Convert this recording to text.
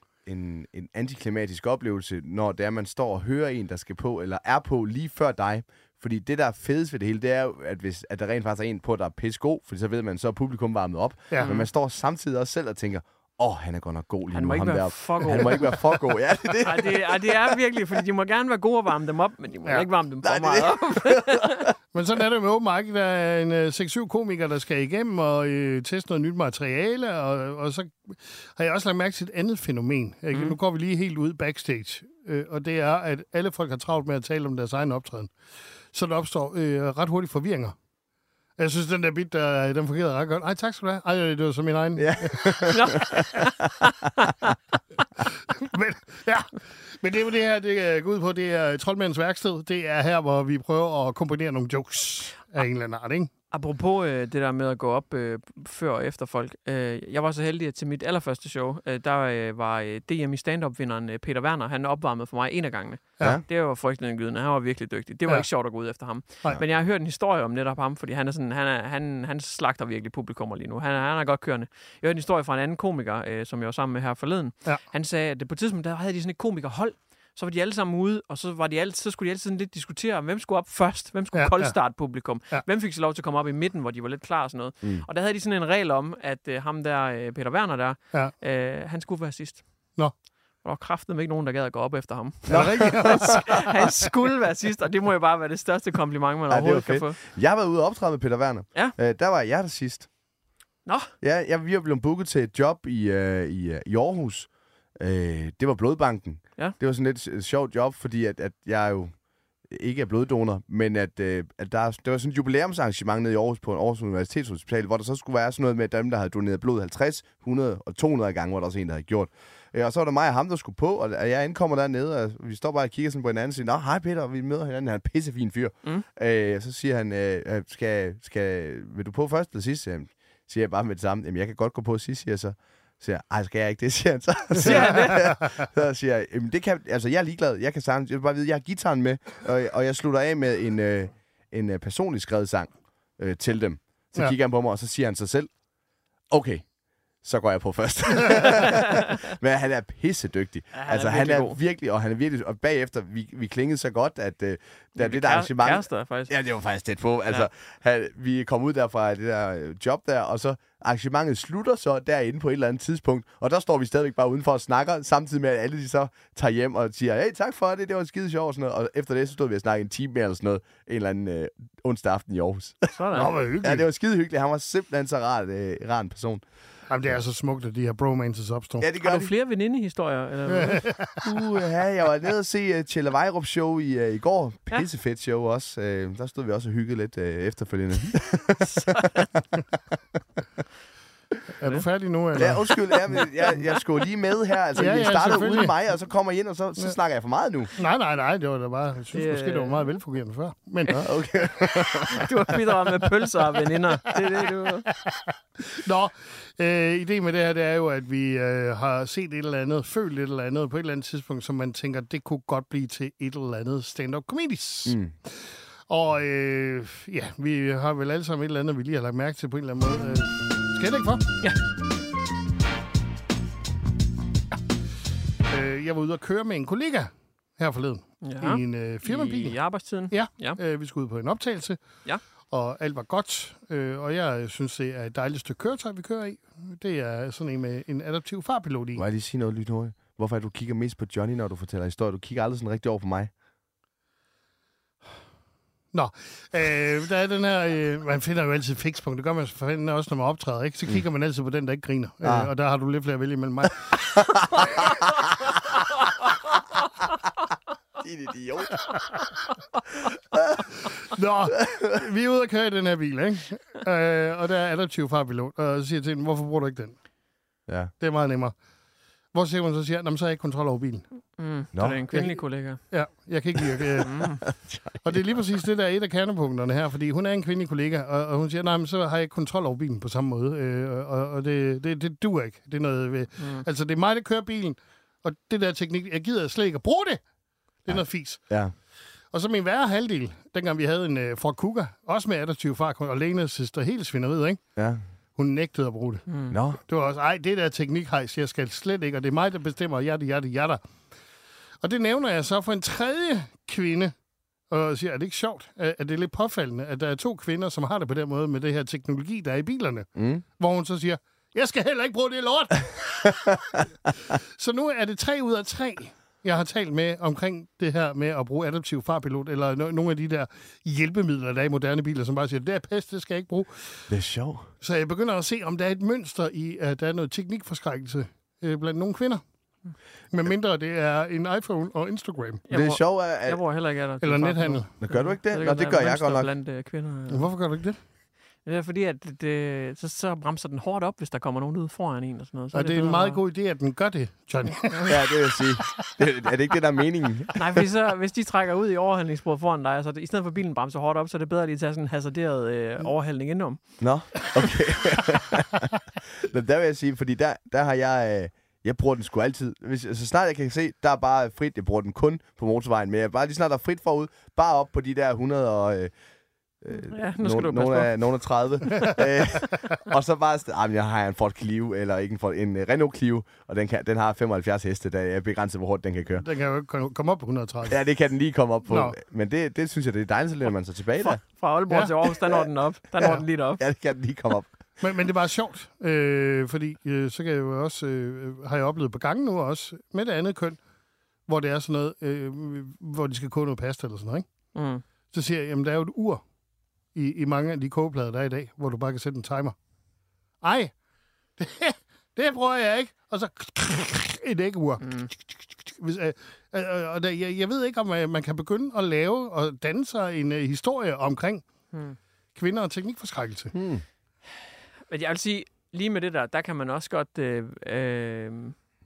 en, en antiklimatisk oplevelse, når det er, man står og hører en, der skal på, eller er på lige før dig. Fordi det, der er fedest ved det hele, det er jo, at, hvis, at der rent faktisk er en på, der er pissegod, fordi så ved man, så er publikum varmet op. Ja. Ja. Men man står samtidig også selv og tænker, åh, oh, han er godt nok god lige Han nu, må ikke ham være der. for god." Han må ikke være for god. Ja, det er det. Ej, det, ej, det er virkelig, fordi de må gerne være gode at varme dem op, men de må ja. Ja. ikke varme dem for Nej, det er meget det. op. Men sådan er det jo med open mic. Der er en øh, 6-7 komikere, der skal igennem og øh, teste noget nyt materiale. Og, og så har jeg også lagt mærke til et andet fænomen. Ikke? Mm. Nu går vi lige helt ud backstage. Øh, og det er, at alle folk har travlt med at tale om deres egen optræden. Så der opstår øh, ret hurtigt forvirringer. Jeg synes, den der bit, der, den fungerede ret godt. Ej, tak skal du have. Ej, øh, det var så min egen. Ja. men, ja. men det er jo det her, det øh, går ud på. Det er Troldmandens Værksted. Det er her, hvor vi prøver at komponere nogle jokes af en eller anden art, ikke? Apropos øh, det der med at gå op øh, før og efter folk. Øh, jeg var så heldig, at til mit allerførste show, øh, der øh, var øh, DM i stand-up-vinderen øh, Peter Werner. Han opvarmede for mig en af gangene. Ja. Det var frygtelig gydende. Han var virkelig dygtig. Det var ja. Ja. ikke sjovt at gå ud efter ham. Nej. Men jeg har hørt en historie om netop ham, fordi han, er sådan, han, er, han, han slagter virkelig publikummer lige nu. Han, er- han er godt kørende. Jeg hørte en historie fra en anden komiker, øh, som jeg var sammen med her forleden. Ja. Han sagde, at på et tidspunkt der havde de sådan et komikerhold, så var de alle sammen ude, og så, var de alle, så skulle de altid sådan lidt diskutere, hvem skulle op først, hvem skulle Ja, ja, ja. koldstarte publikum, ja. Ja. hvem fik så lov til at komme op i midten, hvor de var lidt klar og sådan noget. Mm. Og der havde de sådan en regel om, at øh, ham der, øh, Peter Werner der, ja. øh, han skulle være sidst. Nå. Og der var kraftedeme ikke nogen, der gad at gå op efter ham. Er det rigtigt? Han skulle være sidst, og det må jo bare være det største kompliment, man Ja, det var overhovedet kan få. fedt. Jeg var ude og optræde med Peter Werner. Ja. Øh, der var jeg der sidst. Nå. Ja, jeg, vi var blevet booket til et job i, øh, i, øh, i Aarhus. Øh, det var Blodbanken. Ja. Det var sådan lidt øh, sjovt job, fordi at, at jeg jo ikke er bloddonor, men at, øh, at der, der var sådan et jubilæumsarrangement nede i Aarhus på Aarhus Universitetshospital, hvor der så skulle være sådan noget med at dem, der havde doneret blod 50, 100 og 200 gange, hvor der også en, der havde gjort. Øh, og så var der mig og ham, der skulle på, og og jeg indkommer dernede, og vi står bare og kigger sådan på hinanden og siger, Nå, hej Peter, og vi møder hinanden, han er en pissefin fyr. Mm. Øh, så siger han, øh, øh, skal, skal, vil du på først eller sidst? Jamen, siger jeg bare med det samme, jamen jeg kan godt gå på sidst, siger jeg så. Så siger jeg, ej, skal jeg ikke det, siger han så. Så siger han det. Så siger jeg, jamen det kan, altså jeg er ligeglad, jeg kan sammen, jeg vil bare vide, jeg har gitaren med, og, og jeg slutter af med en, øh, en øh, personlig skrevet sang øh, til dem. Så ja. Ja. kigger han på mig, og så siger han sig selv, okay, så går jeg på først. Men han er pissedygtig. Ja, han er altså, han virkelig er god. virkelig, og han er virkelig, og bagefter, vi, vi klingede så godt, at øh, da det der Kære- arrangement... Kærester, faktisk. Ja, det var faktisk tæt på. Altså, han, vi kom ud der fra det der øh, job der, og så arrangementet slutter så derinde på et eller andet tidspunkt, og der står vi stadigvæk bare udenfor og snakker, samtidig med, at alle de så tager hjem og siger, hey, tak for det, det var skide sjovt og sådan noget. Og efter det, så stod vi og snakkede en time mere eller sådan noget, en eller anden øh, onsdag aften i Aarhus. Sådan. Nå, hvor hyggeligt. ja, det var skide hyggeligt. Han var simpelthen så rart, øh, rar en person. Jamen, det er så smukt, at de her bromances opstår. Ja, det gør Har det. du flere venindehistorier? Eller? hvad? Uh, ja, jeg var nede og se uh, Tjelle Vejrup show i, uh, i går. Pissefedt show også. Uh, der stod vi også og hyggede lidt uh, efterfølgende. Er du færdig nu? Eller? ja, undskyld, ja, men jeg, jeg skulle lige med her. Altså, Ja, ja, jeg ja, startede selvfølgelig. uden mig, og så kommer jeg ind, og så, så snakker jeg for meget nu. Nej, nej, nej, det var da bare... Jeg synes Det, det, måske, det var øh, meget velfungerende før. Men Okay. Du har bidraget med pølser og veninder. Det er det, du... Nå, øh, ideen med det her, det er jo, at vi øh, har set et eller andet, følt et eller andet på et eller andet tidspunkt, som man tænker, det kunne godt blive til et eller andet stand-up comedies. Mm. Og øh, ja, vi har vel alle sammen et eller andet, vi lige har lagt mærke til på en eller anden måde. Øh, skal jeg ikke for? Ja. Øh, jeg var ude og køre med en kollega her forleden. Ja. I en øh, firmabil. I arbejdstiden. Ja, Ja. ja. Øh, vi skulle ud på en optagelse. Ja. Og alt var godt, øh, og jeg synes, det er et dejligt stykke køretøj, vi kører i. Det er sådan en med en adaptiv farpilot i. Må jeg lige sige noget lynhurtigt? Hvorfor er du kigger mest på Johnny, når du fortæller historier? Du kigger aldrig sådan rigtig over på mig. Nå, øh, der er den her, øh, man finder jo altid fikspunkt, det gør man for fanden også, når man optræder, ikke? Så kigger man altid på den, der ikke griner, Mm. Ah. øh, og der har du lidt flere at vælge imellem mig. Din idiot. Nå, vi er ude og køre i den her bil, ikke? Øh, og der er adaptiv farpilot, og så siger jeg til hende, hvorfor bruger du ikke den? Ja. Det er meget nemmere. Hvor ser man så siger, "Nå, men så har jeg ikke kontrol over bilen. Mm, Nå. Nå. Det er en kvindelig kollega. Mm. Ja, jeg kan ikke lide at- øh. Og det er lige præcis det, der er et af kernepunkterne her, fordi hun er en kvindelig kollega, og, og hun siger, nej, men så har jeg ikke kontrol over bilen på samme måde, øh, og, og det, det, det duer ikke. Det er noget, ved. Mm. Altså, det er mig, der kører bilen, og det der teknik, jeg gider slet ikke at bruge det. Det er noget fis. ja. Og så min værre halvdel, dengang vi havde en øh, Ford Kuga, også med adaptiv farkon, og Lenas søster, helt svineriet, ikke? Ja. Hun nægtede at bruge det. Mm. Nå. Det var også, ej, det der teknikhejs, jeg skal slet ikke, og det er mig, der bestemmer, jatte, jatte, jatte. Og det nævner jeg så for en tredje kvinde, og siger, er det ikke sjovt? Er er det lidt påfaldende, at der er to kvinder, som har det på den måde med det her teknologi, der er i bilerne? Mm. Hvor hun så siger, jeg skal heller ikke bruge det lort. så nu er det tre ud af tre, jeg har talt med omkring det her med at bruge adaptiv farpilot, eller no- nogle af de der hjælpemidler, der er i moderne biler, som bare siger, det er pest, det skal jeg ikke bruge. Det er sjovt. Så jeg begynder at se, om der er et mønster i, at der er noget teknikforskrækkelse øh, blandt nogle kvinder. Mm. Men mindre det er en iPhone og Instagram. Jeg det er bruger- sjovt, at... Jeg bruger heller ikke adaptiv Eller fartpilot. nethandel. Nå, gør du ikke det? ved Nå, om det der gør er et jeg godt mønster nok. Blandt øh, kvinder. Hvorfor gør du ikke det? Det er fordi, at det- det, så, så bremser den hårdt op, hvis der kommer nogen ud foran en og sådan noget. Så Og det er en bedre meget at- god idé, at den gør det, Johnny. Ja, det vil jeg sige. Det, er det ikke det, der er meningen? Nej, fordi så, hvis de trækker ud i overhandlingsbordet foran dig, så det, i stedet for at bilen bremser hårdt op, så er det bedre at lige tage sådan en hasarderet øh, overhandling indenom. Nå, okay. Nå, der vil jeg sige, fordi der, der har jeg... Øh, jeg bruger den sgu altid. Hvis, så snart jeg kan se, der er bare frit. Jeg bruger den kun på motorvejen, men jeg bare lige snart der er frit forud, bare op på de der 100 og... Øh, Ja, nu skal no- du passe nogen, på. er, nogen er 30. øh, og så bare, st- ah, men jeg har en Ford Clio, eller ikke en, Ford, en øh, Renault Clio, og den, kan, den har 75 heste, der er begrænset, hvor hurtigt den kan køre. Den kan jo ikke komme- komme op på 130. Ja, det kan den lige komme op på. Nå. Men det, det synes jeg, det er dejligt, så læner man sig tilbage der. Fra Aalborg Ja. ja. til Aarhus, der når den op. Der når den lige op. Ja, det kan den lige komme op. Men, men det er bare sjovt, øh, fordi øh, så kan jeg jo også, øh, har jeg oplevet på gangen nu også, med det andet køn, hvor det er sådan noget, øh, hvor de skal koge noget pasta eller sådan noget, ikke? Mm. Så siger jeg, jamen der er jo et ur i, i mange af de kogeplader, der er i dag, hvor du bare kan sætte en timer. Ej, det, det bruger jeg ikke. Og så et æggeur. Mm. Hvis, øh, øh, øh, og der, jeg, jeg ved ikke, om øh, man kan begynde at lave og danne sig en øh, historie omkring Mm. kvinder og teknikforskrækkelse. Hmm. Men jeg vil sige, lige med det der, der kan man også godt... Øh, øh,